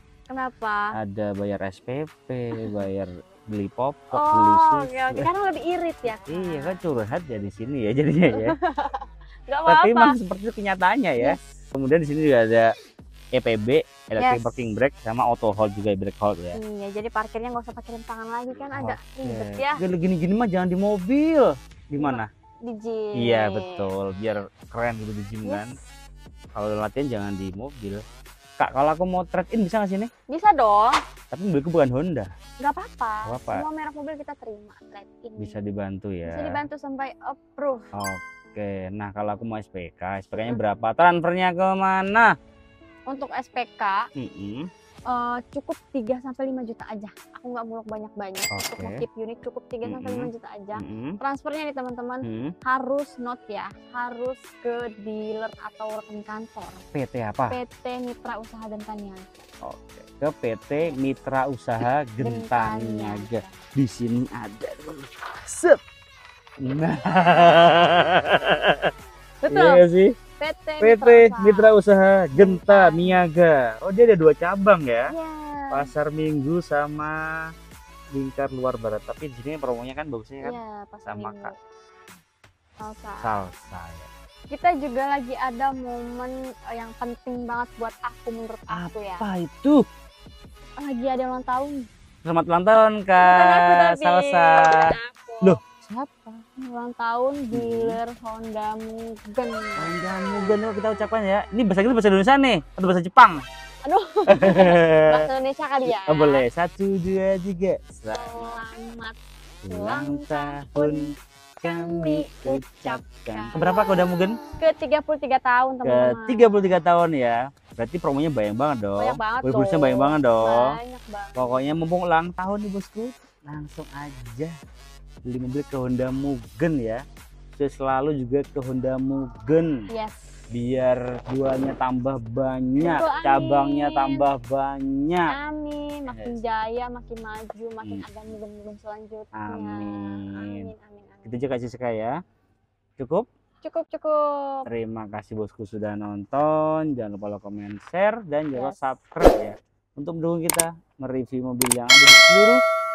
Kenapa? Ada bayar SPP, bayar beli popok, beli Oh, susu. oke oke. Karena lebih irit ya. Kak? Iya kan curhat ya di sini ya jadinya ya. Gak Tapi apa-apa. memang seperti itu kenyataannya ya. Yes. Kemudian di sini juga ada EPB, electric Yes. parking brake sama auto hold juga brake hold ya. Iya, jadi parkirnya nggak usah pakai rem tangan lagi kan agak ribet Oke. ya gini-gini mah jangan di mobil. Di mana? di gym. Iya betul, biar keren gitu di gym Yes. kan. Kalau latihan jangan di mobil. Kak, kalau aku mau trade in bisa nggak sini? Bisa dong. Tapi mobilku bukan Honda, Nggak apa-apa. Semua merek mobil kita terima. Trade in. bisa dibantu ya. Bisa dibantu sampai approve. Oke, nah kalau aku mau SPK, SPK-nya berapa? Transfernya ke mana? Untuk SPK Mm-mm. eh, cukup 3 sampai 5 juta aja. Aku nggak muluk banyak-banyak. Untuk Oke. mau keep unit cukup 3 sampai Mm-mm. 5 juta aja. Mm-mm. Transfernya nih teman-teman Mm. harus not ya, harus ke dealer atau rekening kantor. PT apa? PT Mitra Usaha dan Taniaga. Oke, ke PT Mitra Usaha Gentani Niaga. Di sini ada. Set. Nah, Betul. iya sih. PT, PT. Mitra Usaha Genta Genta. Niaga. Oh, dia ada dua cabang ya. Iya. Pasar Minggu sama Lingkar Luar Barat. Tapi di sini promonya kan bagusnya kan Iya, pasar sama minggu. Kak. Salsa. salsa ya. Kita juga lagi ada momen yang penting banget buat aku menurut aku ya. Apa itu? Lagi ada ulang tahun. Selamat ulang tahun Kak. Salsa. Loh. Siapa? Ulang tahun dealer Honda Mugen. Honda Mugen yuk kita ucapkan ya. Ini bahasa Inggris bahasa Indonesia nih atau bahasa Jepang? Aduh. Bahasa Indonesia kali ya. Oh, boleh. Satu, dua, tiga. Selamat Ulang tahun kami ucapkan. Keberapa kau udah Mugen? ke 33 tahun Ke teman-teman. 33 tahun ya. Berarti promonya banyak banget dong. Banyak banget tuh. banyak banget dong. Banyak banget. Pokoknya mumpung ulang tahun nih bosku, langsung aja beli mobil ke Honda Mugen ya. Terus selalu juga ke Honda Mugen Yes. biar jualnya tambah banyak, amin. cabangnya tambah banyak. Amin, makin Yes. jaya, makin maju, makin Hmm. ada mugen-mugen selanjutnya. Amin. Amin, amin, amin. Kita juga kasih suka ya. Cukup? Cukup, cukup. Terima kasih bosku sudah nonton. Jangan lupa like, comment, share dan jangan lupa Yes. subscribe ya. Untuk mendukung kita mereview mobil yang ada di seluruh